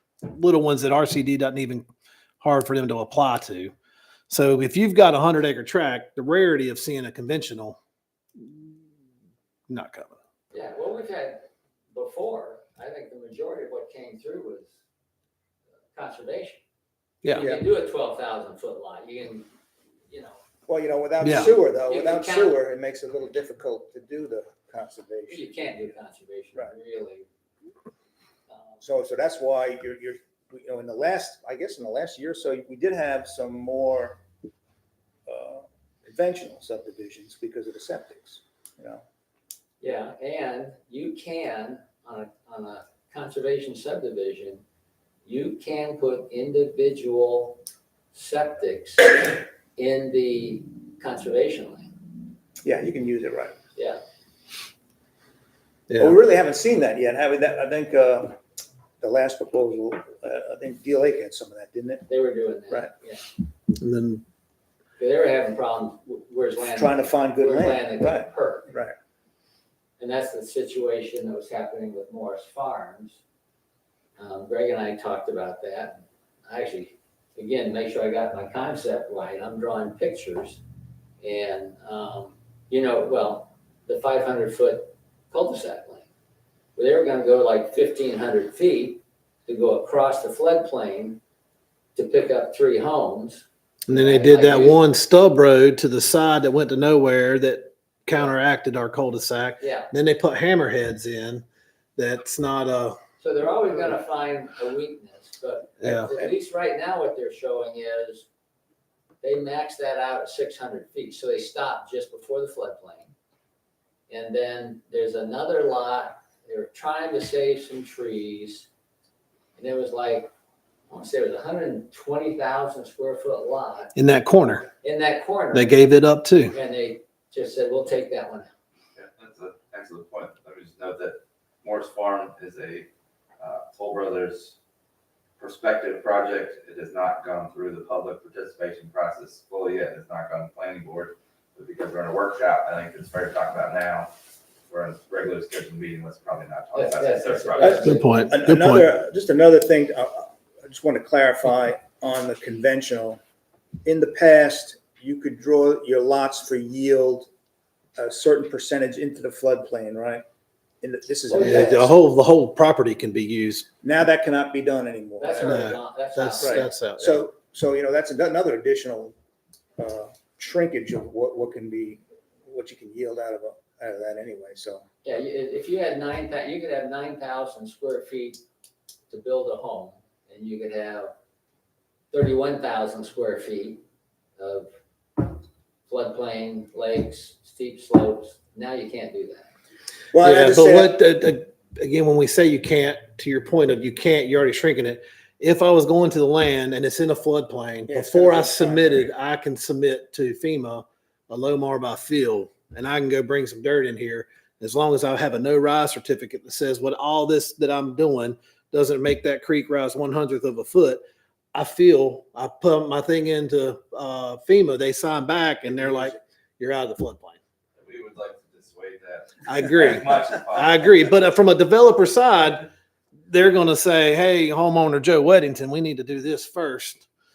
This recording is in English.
little ones that RCD doesn't even hard for them to apply to. So if you've got a hundred acre tract, the rarity of seeing a conventional, not coming. Yeah, well, we've had before, I think the majority of what came through was uh, conservation. Yeah. You can do a twelve thousand foot lot, you can, you know, Well, you know, without Yeah. sewer though, You without can- sewer, it makes it a little difficult to do the you conservation. can't do conservation, Right. really. Um, So, so that's why you're, you're, you know, in the last, I guess in the last year or so, we did have some more uh, conventional subdivisions because of the septics, you know? Yeah, and you can, on a, on a conservation subdivision, you can put individual septics in the conservation land, Yeah, you can use it right. yeah. But we really haven't seen that yet, have we? That, I think, uh, the last proposal, uh, I think Deal Lake had some of that, didn't it? They were doing that. Right. Yeah, And then they were having problems, wh- where's land? Trying to find good where's land, that right, got hurt. right. And that's the situation that was happening with Morris Farms. Um, Greg and I talked about that. I actually, again, make sure I got my concept right. I'm drawing pictures. And, um, you know, well, the five hundred foot cul-de-sac lane. Well, they were gonna go like fifteen hundred feet to go across the floodplain to pick up three homes. and then they Right, did like that you- one stub road to the side that went to nowhere that counteracted our cul-de-sac. Yeah, Then they put hammerheads in. That's not a. So they're always gonna find a weakness, but Yeah. at at least right now, what they're showing is they maxed that out at six hundred feet, so they stopped just before the floodplain. And then there's another lot, they were trying to save some trees. And it was like, I wanna say it was hundred and twenty thousand square foot lot In that corner, in that corner. they gave it up too. And they just said, we'll take that one out. Yeah, that's an excellent point. Let me just note that Morris Farm is a uh, Toll Brothers prospective project. It has not gone through the public participation process fully yet. It's not gone to planning board. But because we're in a workshop, I think it's fair to talk about now. We're in a regular scheduled meeting, let's probably not talk That's- about that's- that third that's- project. Good point. An- Good point. Another, just another thing, uh, I just want to clarify on the conventional. In the past, you could draw your lots for yield a certain percentage into the floodplain, right? And this is, in Oh, Yeah, the The past. whole the whole property can be used. now that cannot be done anymore. That's No, already gone, that's That's out. Right. that's out. there. So, so, you know, that's another additional uh, shrinkage of what, what can be, what you can yield out of, a- out of that anyway, so. Yeah, you- if if you had nine thou, you could have nine thousand square feet to build a home, and you could have thirty-one thousand square feet of floodplain, lakes, steep slopes. Now you can't do that. Well, I yeah, but understand, what uh, uh, again? When we say you can't, to your point of you can't, you're already shrinking it. If I was going to the land and it's in a floodplain, Yeah, it's before gotta I be a floodplain. submitted, I can submit to FEMA a low mar by field, and I can go bring some dirt in here as long as I have a no rise certificate that says what all this that I'm doing doesn't make that creek rise one hundredth of a foot. I feel I put my thing into uh, FEMA, they sign back, and they're like, "You're out of the floodplain." We would like to dissuade that. I agree. As much as possible. I agree, but uh, from a developer side, they're going to say, "Hey, homeowner Joe Weddington, we need to do this first.